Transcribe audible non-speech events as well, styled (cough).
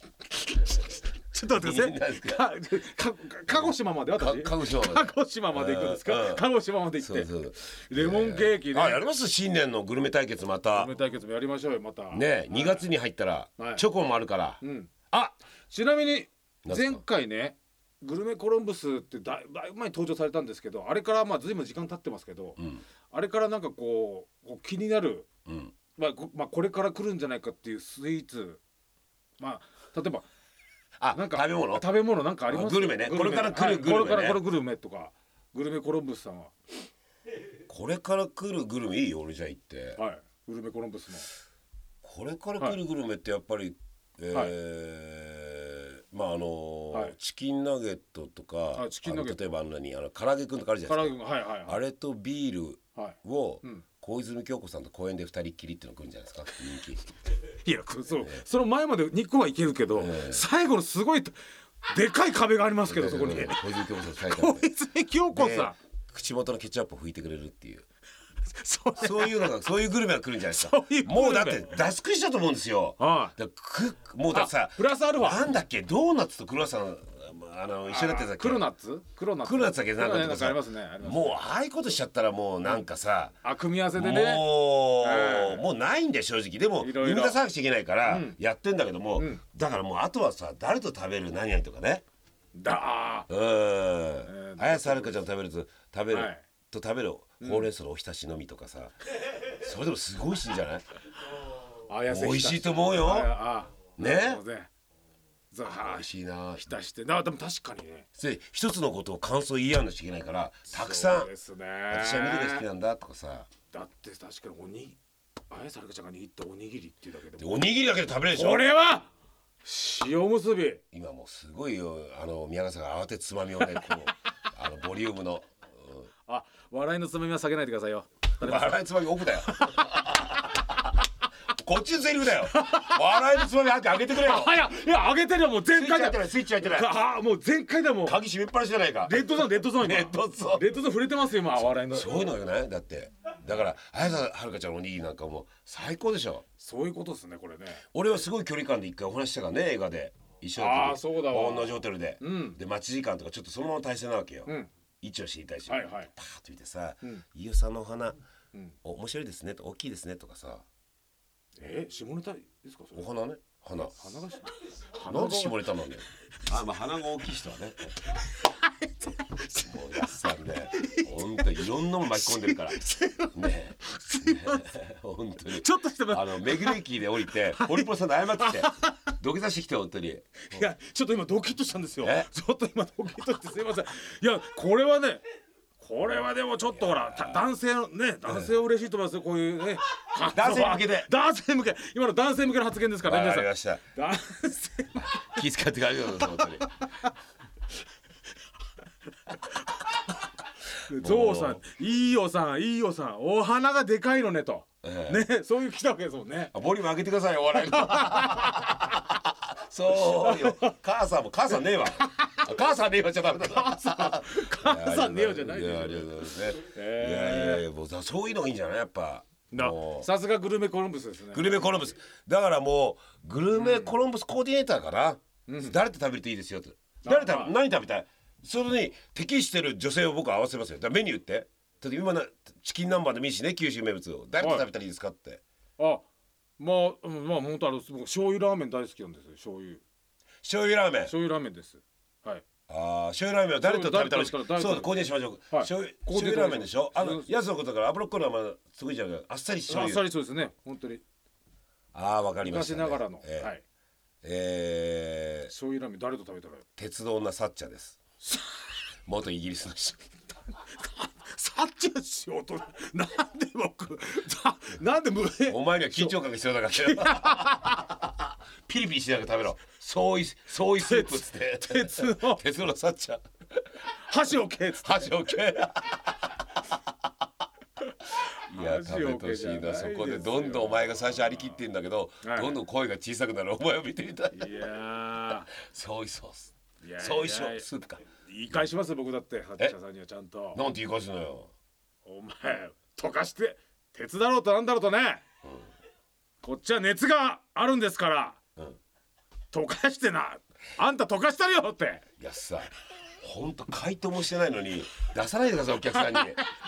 ちょっと待ってくださいかか鹿児島までか私鹿児島まで鹿児島まで行くんですうんか鹿児島まで行っそうてそう。レモンケーキねあやります新年のグルメ対決またグルメ対決もやりましょうよまたね2月に入ったらはいチョコもあるからうんあちなみになんすか前回ねグルメコロンブスってだいだいぶ前に登場されたんですけどあれからまあずいぶん時間経ってますけどうんあれからなんかこうこう気になるうんまあこまあこれから来るんじゃないかっていうスイーツまあ例えばあなんか食べ物食べ物なんかありますグルメねこれから来るグルメはねいこれから来るグルメとかグルメコロンブスさんはこれから来るグルメいいよ俺じゃあ行ってはいグルメコロンブスのこれから来るグルメってやっぱりえーまああのはいーチキンナゲットとかあチキンナゲッあの例えばあの何あの唐揚げくんとかあるじゃ唐ない揚でげすもはいはいかあはれとビールいはいをうん小泉京子さんと公園で二人っきりっての来るんじゃな (laughs) いですか人気いやこそうその前まで2個はいけるけど、最後のすごいでかい壁がありますけどそこにうん小泉京子さん最小泉京子でさん口元のケチャップを拭いてくれるっていうそれそういうのがそういうグルメが来るんじゃないですかそういうグルメもうだって脱出したと思うんですよはだからくもうだってさあプラスアルファなんだっけドーナツとクロワッサンあの一緒になってたあ黒ナナッツ黒ナッツ黒ナッツだっけなんか黒ナッツありますねありますねもうああいうことしちゃったらもうなんかさ、あ組み合わせでねもえうえもうないんだよ正直でもいろい生ろみ出さなくちゃいけないからうんやってんだけども、うんだからもうあとはさ誰と食べる何々とかねだあうん、ー綾瀬はるかちゃんと食べると食べる、はいと食べるほうれん草のおひたしのみと (laughs) かさ、それでもすごいしいんじゃないー綾瀬美味しいと思うあよあねなるほどねザ美あ味しいな浸してなでも確かにねで一つのことを感想言い合うのしちゃいけないからたくさんそうですね私は緑が好きなんだとかさだって確かにおに綾瀬はるかちゃんが握ったおにぎりっていうだけででおにぎりだけで食べれるでしょこれは塩結び今もうすごいよあの宮川さんが慌ててつまみをねこ (laughs) うあのボリュームのあ笑いのつまみは下げないでくださいよ笑いつまみ奥だよこっちのセリフだよ笑いのつまみあってあげてくれよあいやいや上げてるよもう全スイッチ開入ってだないスイッチ入ってないあもう全開だもう鍵閉めっぱなしじゃないかレッドゾーンレッドゾーン今レッドゾーンレッドゾーン触れてますよ今笑いのすごいのよねだってだから綾瀬はるかちゃんのおにぎりなんかもう最高でしょそういうことですねこれね俺はすごい距離感で一回お話ししたからね映画で一緒あーそうだわ同じホテルで、うんで待ち時間とかちょっとそのまま体制なわけよ、うん位置を知りたいし、はいはいパーッと見てさ「ん飯尾さんのお花、うんお面白いですね」と「大きいですね」とかさえ下ネタですかそおれ花ね花鼻がし鼻ながんで絞れた (laughs) のねあまあ鼻が大きい人はねもうやっさんね本当いろんなもん巻き込んでるからねえねえ本当にちょっとしてまあの目黒駅で降りてホリプロさんと謝ってきて土下座してきて本当にいやちょっと今ドキッとしたんですよえちょっと今ドキッとしてすいませんいやこれはねこれはでもちょっとほらた男性のね男性は嬉しいと思いますよこういうね男性に向けて男性向け今の男性向けの発言ですからねわ皆かさりんました男性気遣ってくれてありがとうございます本当にゾウさんいいよさんいいよさんお花がでかいのねとええねそういう来たわけですもんねあボリューム上げてくださいよお笑いのそうよ母さんも母さんねえわあ母さんねえわじゃダメだ母さん母さんねえよじゃないやでありがとうございますねえいやいやいやもうだそういうのがいいんじゃないやっぱなもうさすがグルメコロンブスですねグルメコロンブスだからもうグルメコロンブスコーディネーターかな、誰と食べるといいですよって誰食べあ何食べたいそれに適してる女性を僕は合わせますよだからメニューって例えば今のチキン南蛮でもいいしね九州名物を誰と食べたらいいですかって、あまあうんまあ本当あの僕醤油ラーメン大好きなんですよ醤油醤油ラーメン醤油ラーメンですはいああ、醤油ラーメンは誰と食べたら美味しい。誰とそ誰とうだ、購入しましょう。はい醤油購入醤油ラーメンでしょ。あのそう、やつのことだから、油っこいのはまだ得意じゃない。あっさり醤あっさ油。りそうですね本当にああ、わかりまし昔た、ね。ながらのえーはいえー醤油ラーメン誰と食べたら鉄道なサッチャーです。元イギリスの人。サッチャーしようとなんで僕さなんで無礼お前には緊張感が必要だから。 (laughs) ピリピリしながら食べろ。ソーイ、ソーイスープっつって。鉄の鉄道のサッチャー。箸をけっつって箸置け。いや箸食べ置てほけじしゃないいなですそよこでどんどんお前が最初張り切ってんだけど、はいどんどん声が小さくなるお前を見てみたいいやソイソースいやいやいやソイソースープか言い返しますよ僕だってサッチャーさんにはちゃんとなんて言い返すのよお前溶かして鉄だろうとなんだろうとね、こっちは熱があるんですから、ん溶かしてなあんた溶かしたるよっていやさほんと回答もしてないのに出さないでくださいお客さんに